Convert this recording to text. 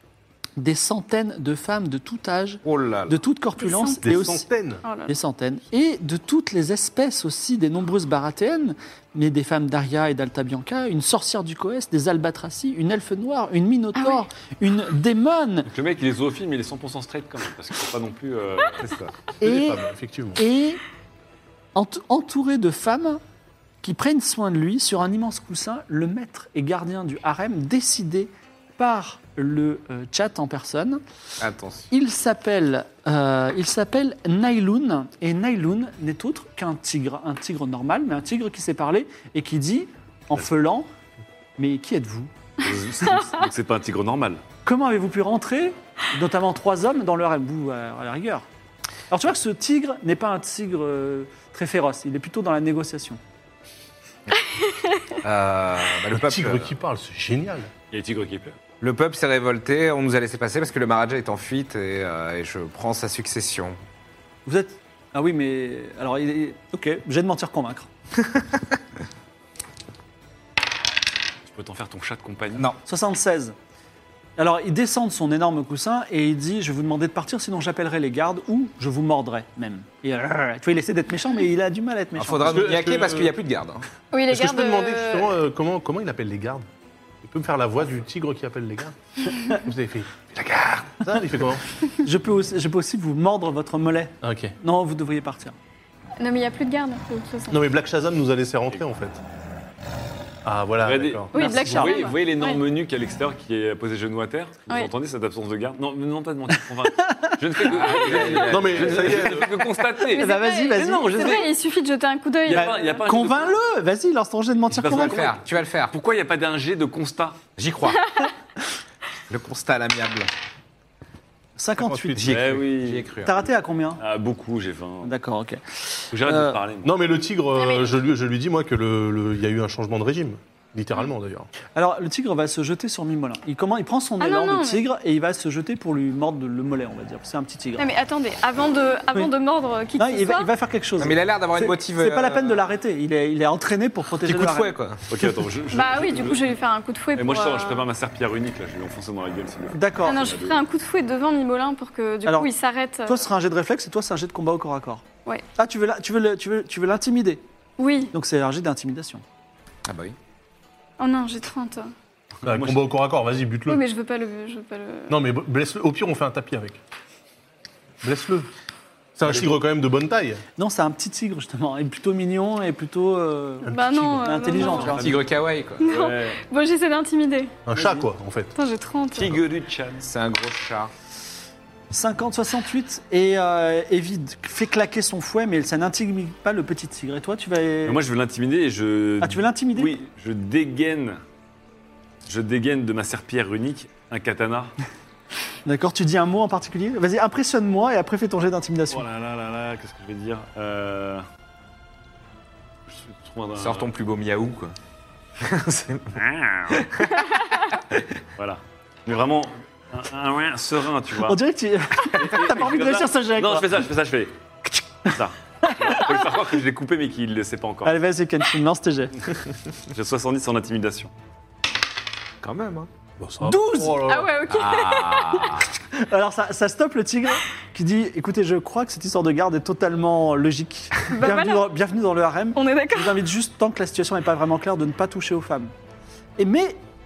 des centaines de femmes de tout âge, Oh là là. de toute corpulence Des et aussi... centaines. Oh là là. Des centaines. Et de toutes les espèces aussi, des nombreuses baratéennes, mais des femmes d'Aria et d'Alta Bianca, une sorcière du Coès, des albatracies, une elfe noire, une minotaure, une démone, Donc le mec, il est zoophile, mais il est 100% straight quand même, parce qu'il faut pas non plus. euh, C'est ça. C'est et, des femmes, effectivement. et ent- entouré de femmes qui prennent soin de lui sur un immense coussin, le maître et gardien du harem, décidé par le euh, chat en personne. Attention. Il s'appelle, euh, il s'appelle Nailoun et Nailoun n'est autre qu'un tigre, un tigre normal, mais un tigre qui sait parler et qui dit en feulant "Mais qui êtes-vous Donc c'est pas un tigre normal. Comment avez-vous pu rentrer, notamment trois hommes, dans leur bout à la rigueur Alors tu vois que ce tigre n'est pas un tigre euh, très féroce, il est plutôt dans la négociation. Euh, bah, le, Le tigre peuple, qui parle, c'est génial. Il y a les tigres qui plaît. le peuple s'est révolté. On nous a laissé passer parce que le Maharaja est en fuite et, euh, et je prends sa succession. Vous êtes ah oui, mais alors il est... ok, j'ai de mentir convaincre. Tu peux t'en faire ton chat de compagnie. Non. 76. Alors, il descend de son énorme coussin et il dit Je vais vous demander de partir, sinon j'appellerai les gardes ou je vous mordrai même. Et, euh, tu vois, il essaie d'être méchant, mais il a du mal à être Il méchant. Ah, faudra Est-ce que- nous niaquer est-ce que- parce qu'il n'y a plus de garde. hein. Oui, les Est-ce que je gardes. peux demander euh, justement euh, comment, comment il appelle les gardes Il peut me faire la voix du tigre qui appelle les gardes Vous avez fait la garde Ça, il fait comment Je, peux aussi, je peux aussi vous mordre votre mollet. Ah, Ok. Non, vous devriez partir. Non, mais il n'y a plus de garde, de toute façon. Non mais Black Shazam nous a laissé rentrer en fait. Ah, voilà, Regardez. d'accord. Oui, Merci, Black Vous Charles. Charm. voyez, vous voyez l'énorme Ouais. menu qui est à l'extérieur qui est posé genou à terre Vous Ouais. entendez cette absence de garde Non, mais non, pas de mentir convaincre. Je ne fais Ah, que, Non, mais je, ça y je est. ne fais que constater. Eh ben, c'est vas-y, vrai, vas-y. Mais non, je C'est sais. vrai, il suffit de jeter un coup d'œil. Il y a pas- il y a pas un- Convains-le Vas-y, lance ton jet de mentir Il va Tu vas le convaincre. faire, tu vas le faire. Pourquoi il n'y a pas d'un jet de constat J'y crois. le constat à l'amiable. 58. J'y ai Eh cru. oui. J'y ai cru. T'as raté à combien Ah, beaucoup, j'ai faim. D'accord, ok. Faut que J'arrête Euh, de parler. moi. Non, mais le tigre, euh, je, lui, je lui dis, moi, qu'il le, le- il y a eu un changement de régime. Littéralement, d'ailleurs. Alors, le tigre va se jeter sur Mimolin. Il, comment, il prend son Ah, élan non, non, de mais- tigre et il va se jeter pour lui mordre le mollet, on va dire. C'est un petit tigre. Non, mais attendez, avant de, avant Oui. de mordre qui Non, que ce il va, soit, il va faire quelque chose. Non, mais il a l'air d'avoir une C'est- motive. C'est pas la peine de euh, l'arrêter. Il est, il est entraîné pour protéger Petit coup le de harem. fouet, quoi. Ok, attends, je. je- Bah oui, je- du coup, je vais lui faire un coup de fouet. Et moi, je pour, sors, je euh, prépare ma serpillère unique, là, je vais lui enfoncer dans la gueule, c'est mieux. D'accord. Ah non, je ferai un coup de fouet devant Mimolin pour que du Alors, coup il s'arrête. euh, Toi, ce sera un jet de réflexe et toi, c'est un jet de combat au corps à corps. Ouais. Ah, tu veux la- tu veux le- tu veux- tu veux l'intimider. Oui. Donc, c'est un jet d'intimidation. Ah bah oui. Oh non, j'ai 30. Bah, Moi, combat au corps à corps, vas-y, bute-le. Oui, mais je veux pas le. Je veux pas le... Non, mais blesse-le. Au pire, on fait un tapis avec. Blesse-le. C'est un tigre quand même de bonne taille. Non, c'est un petit tigre, justement. Et plutôt mignon et plutôt. euh, Bah non. euh, Intelligent, non, non. tu vois. Un tigre kawaii, quoi. Ouais. Bon, j'essaie d'intimider. Un chat, quoi, en fait. Putain, j'ai 30. Tigre du Chan. C'est un gros chat. 50, 68 et euh, Evide fait claquer son fouet, mais ça n'intimide pas le petit tigre. Et toi, tu vas. Mais Moi, je veux l'intimider et je. Ah, tu veux l'intimider Oui, je dégaine. Je dégaine de ma serpillère unique un katana. D'accord, tu dis un mot en particulier Vas-y, impressionne-moi et après fais ton jet d'intimidation. Oh là là là là, qu'est-ce que je vais dire euh... je trouve un- Sors ton plus beau miaou, quoi. C'est- Voilà. Mais vraiment, un, un- un serein, tu vois. On dirait que tu. T'as pas envie de réussir ce jet, Non, quoi. je fais ça, je fais ça, je fais. Ça. Faut lui faire croire que je l'ai coupé, mais qu'il ne le sait pas encore. Allez, vas-y, Kenshin, lance tes jets. J'ai 70 en intimidation. Quand même, hein. Oh. 12 Ah ouais, ok. Ah. Alors, ça, ça stoppe le tigre qui dit Écoutez, je crois que cette histoire de garde est totalement logique. Bah bienvenue, voilà. dans, bienvenue dans le harem. On est Je d'accord. vous invite juste, tant que la situation n'est pas vraiment claire, de ne pas toucher aux femmes. Et mais,